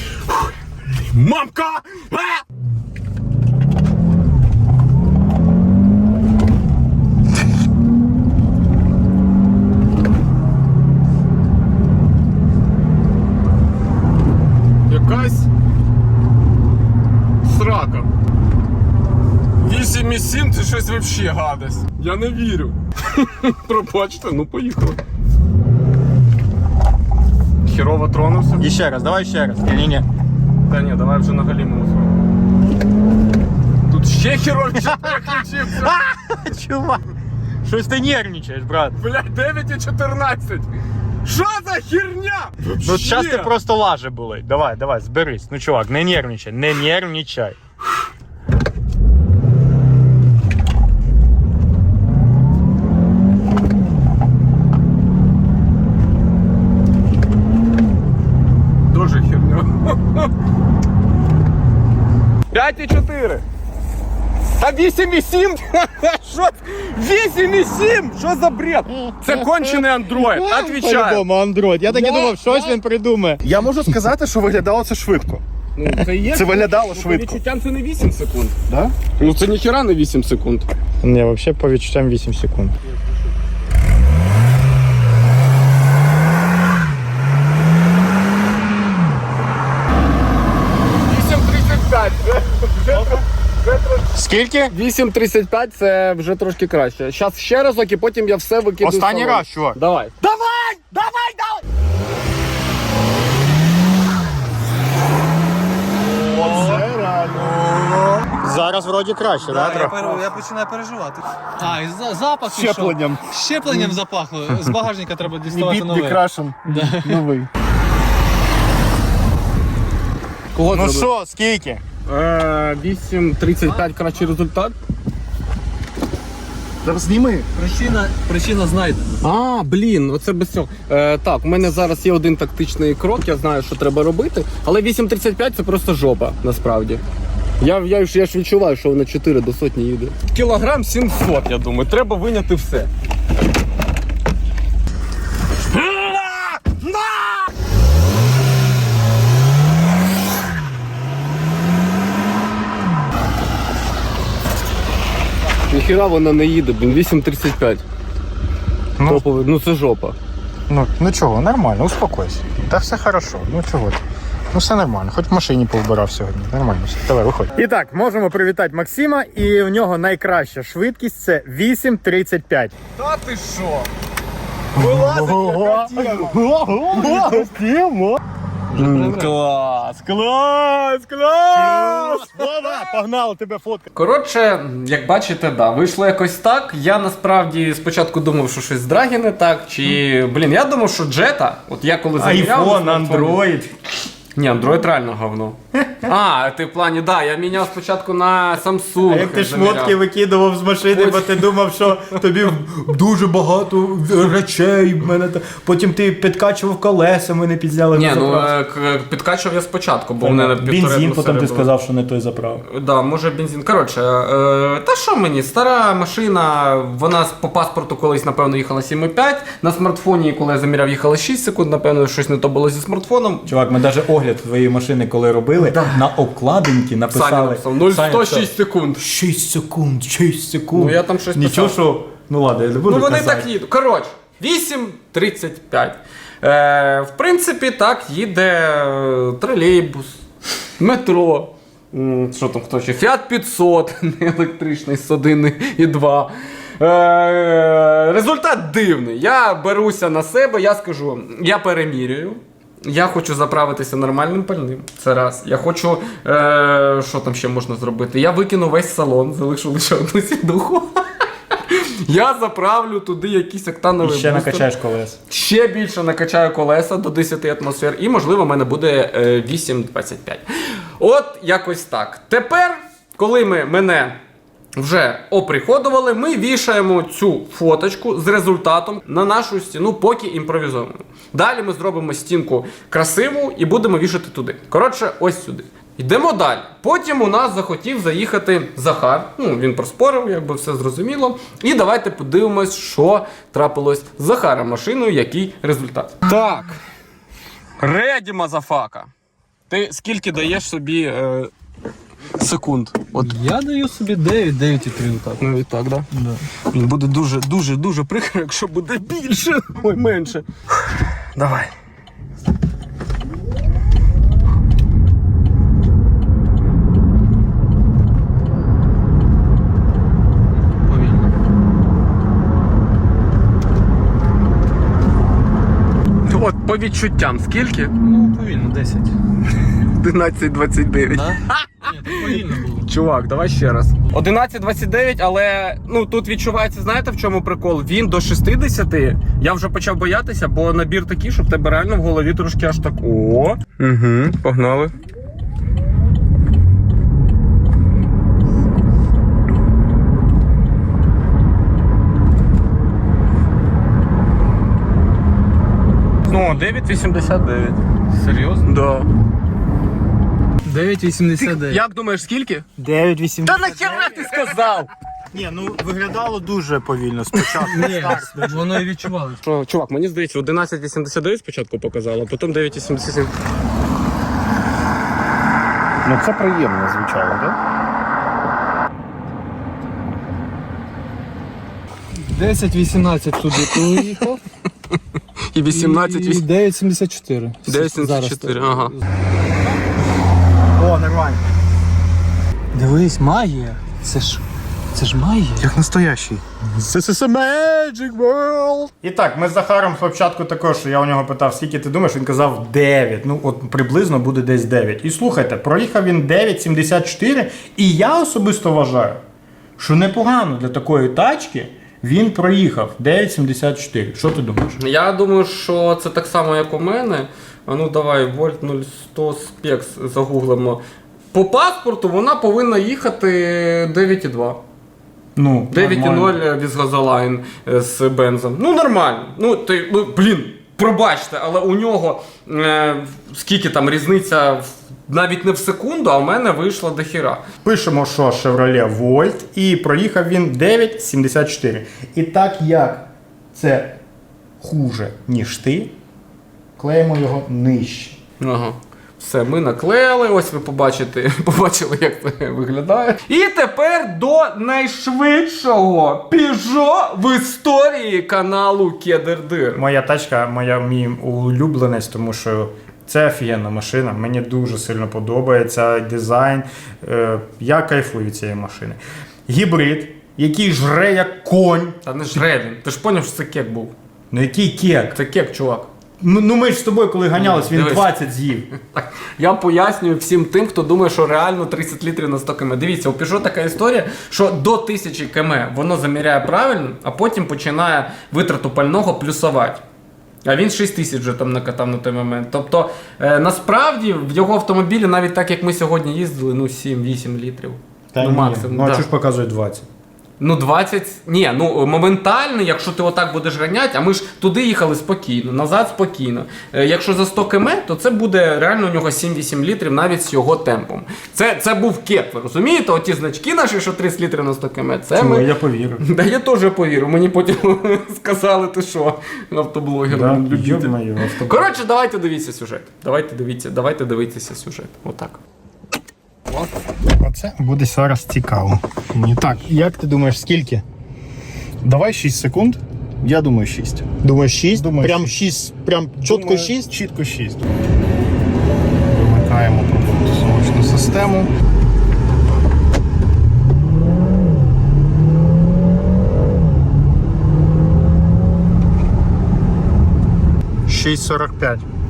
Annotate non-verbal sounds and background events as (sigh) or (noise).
Мамка! А! Якась срака. 8,7 це щось вообще гадость. Я не вірю. (laughs) Пробачте, ну поїхали. Херово тронувся. І ще раз, давай ще раз. Ні, ні. Та ні, давай вже на галіму Тут ще херовіше (laughs) переключився. Чувак, щось ти нервничаєш, брат. Блядь, 9 і 14. Що за херня? Ну, зараз ти просто лаже були. Давай, давай, зберись. Ну, чувак, не нервничай, не нервничай. Дуже херня. 5,4. Та 8,7? (laughs) Що? 8,7? Що за бред? Це кончений андроїд. Отвічаю. По-любому, Android. Я так і думав, щось він придумає. Я можу сказати, що виглядало це швидко. Ну, це, є, Це виглядало Ну, По швидко. відчуттям це не 8 секунд. Да? Ну це ніхера не 8 секунд. Ні, взагалі по відчуттям 8 секунд. Скільки? 8.35 це вже трошки краще. Зараз ще разок і потім я все викидаю. Останній раз, чувак. Давай. давай! Зараз вроді краще, да? Я, трохи? пере- я починаю переживати. А, і за- запах пішов. Щепленням. Щепленням запахло. З багажника треба діставати Біт нове. декрашен. Новий. Кого Ну зробив? що, скільки? Е, 8.35 кращий результат. Зараз зніми. Причина, причина знайдена. А, блін, оце без цього. Е, так, у мене зараз є один тактичний крок, я знаю, що треба робити, але 8.35 це просто жопа, насправді. Я, я, ж, я ж відчуваю, що вона 4 до сотні їде. Кілограм 700, я думаю, треба виняти все. Ніхіра вона не їде, блін, 8.35. Ну. Топовий, ну це жопа. Ну, ну чого, нормально, успокойся. Та все хорошо, ну чого ти? Ну все нормально, хоч в машині повбирав сьогодні. Нормально все. Давай, виходь. І так, можемо привітати Максима, і у нього найкраща швидкість це 8.35. Та ти що? Клас, клас, клас! Вова, погнали тебе фотка. Коротше, як бачите, да, вийшло якось так. Я насправді спочатку думав, що щось з Драгі не так. Чи блін, я думав, що Джета, от я коли заміряв. Айфон, Андроїд. Android. Ні, Android реально говно. (laughs) А, ти в плані, да, я міняв спочатку на Samsung. А як ти заміряв. шмотки викидував з машини, бо ти думав, що тобі дуже багато речей. в Мене та- Потім ти підкачував колеса, ми не підзняли Ні, на ну заправці. е, к- підкачував я спочатку, бо в мене півтори Бензин, потім ти було. сказав, що не той заправ. Да, може бензин. Коротше, е, та що мені? Стара машина, вона по паспорту колись, напевно, їхала 7,5. На смартфоні, коли я заміряв, їхала 6 секунд, напевно, щось не то було зі смартфоном. Чувак, ми навіть огляд твоєї машини, коли робили, на обкладинці Саня написали. написав 0,106 секунд. 6 секунд, 6 секунд. Ну, я там щось Нічого, писав. що. Ну ладно, я не буду Ну вони казати. так їдуть. Коротше, 8.35. Е, в принципі, так їде е, тролейбус, метро. Що там хто ще? Фіат 500, (laughs) не електричний з 1 і 2. Е, результат дивний. Я беруся на себе, я скажу, я перемірюю. Я хочу заправитися нормальним пальним. Це раз. Я хочу. Е, що там ще можна зробити? Я викину весь салон, залишу лише одну сідуху. (laughs) Я заправлю туди якийсь І октановий ще бустер. накачаєш колес. Ще більше накачаю колеса до 10 атмосфер, і можливо, в мене буде е, 8,25. От якось так. Тепер, коли ми мене вже оприходували, ми вішаємо цю фоточку з результатом на нашу стіну, поки імпровізуємо. Далі ми зробимо стінку красиву і будемо вішати туди. Коротше, ось сюди. Йдемо далі. Потім у нас захотів заїхати Захар. Ну, він проспорив, якби все зрозуміло. І давайте подивимось, що трапилось з Захаром машиною, який результат. Так. Реді, мазафака. Ти скільки даєш собі е, секунд? От Я даю собі 9, 9 і 3 так. навіть так, да? Да. Блін, Буде дуже, дуже, дуже прикро, якщо буде більше. (laughs) Ой, менше. Давай. Повільно. От по відчуттям, скільки? Ну, повільно, 10. 11.29. Да? (laughs) Ні, так повільно було. Чувак, давай ще раз. 11.29, але ну тут відчувається, знаєте в чому прикол? Він до 60. Я вже почав боятися, бо набір такий, що в тебе реально в голові трошки аж так. О. Угу, погнали. Ну, 9,89. Серйозно? Да. 9,89. Як думаєш, скільки? 9,8. Та нахера ти сказав? Ні, ну виглядало дуже повільно спочатку. Ні, воно і відчували. Що, чувак, мені здається, 11.89 спочатку показало, а потім 9.87. Ну це приємно звучало, так? 10-18 туди поїхав. І 18, І 9,74. 9,74, ага. Нормально. Дивись, магія. Це ж. Це ж магія. Як настоящий. This is a magic world. І так, ми з Захаром спочатку також, я у нього питав, скільки ти думаєш, він казав 9. Ну, от приблизно буде десь 9. І слухайте, проїхав він 9,74, і я особисто вважаю, що непогано для такої тачки він проїхав 9,74. Що ти думаєш? Я думаю, що це так само, як у мене. А ну давай, вольт 0100 спекс загуглимо. По паспорту вона повинна їхати 9,2. Ну, 9,0 візгазолайн е, з бензом. Ну, нормально. Ну, ти, ну, блін, пробачте, але у нього е, скільки там різниця в- навіть не в секунду, а в мене вийшла до хіра. Пишемо, що Chevrolet Volt, і проїхав він 9,74. І так як це хуже, ніж ти, клеїмо його нижче. Ага. Все, ми наклеїли, ось ви побачите, (laughs) побачили, як це виглядає. І тепер до найшвидшого піжо в історії каналу Кедердир. Моя тачка, моя мій улюбленець, тому що це офігенна машина. Мені дуже сильно подобається дизайн. Е, Я кайфую від цієї машини. Гібрид, який жре як конь. Та не ж Ревін. Ти ж поняв, що це кек був. Ну який кек. Це кек, чувак. Ну ми ж з тобою, коли ганялись, він Дивись. 20 з'їв. (laughs) Так, я пояснюю всім тим, хто думає, що реально 30 літрів на 100 км. Дивіться, у Peugeot така історія, що до 1000 км воно заміряє правильно, а потім починає витрату пального плюсувати. А він 6 тисяч вже там накатав на той момент. Тобто, е, насправді в його автомобілі, навіть так як ми сьогодні їздили, ну 7-8 літрів. Та ну, максимум. Ну а да. чого ж показує 20? Ну, 20. Ні, ну моментально, якщо ти отак будеш ганяти, а ми ж туди їхали спокійно, назад спокійно. Е, якщо за 100 км, то це буде реально у нього 7-8 літрів навіть з його темпом. Це, це був кеп, ви розумієте? Оті значки наші, що 30 літрів на 100 км. Це Чому ми. я повірю. (laughs) Да я теж повірю. Мені потім (laughs) сказали, ти що, автоблогер. Да? любитель. Коротше, давайте дивіться сюжет. Давайте дивіться, давайте дивитися сюжет. Отак. Оце буде зараз цікаво. Так. Як ти думаєш, скільки? Давай 6 секунд. Я думаю 6. Думаєш 6? Думаю, прям шість. 6, прям чітко Думаю, 6? Чітко 6. Вимикаємо пробудову систему. Шість 45. 6,45.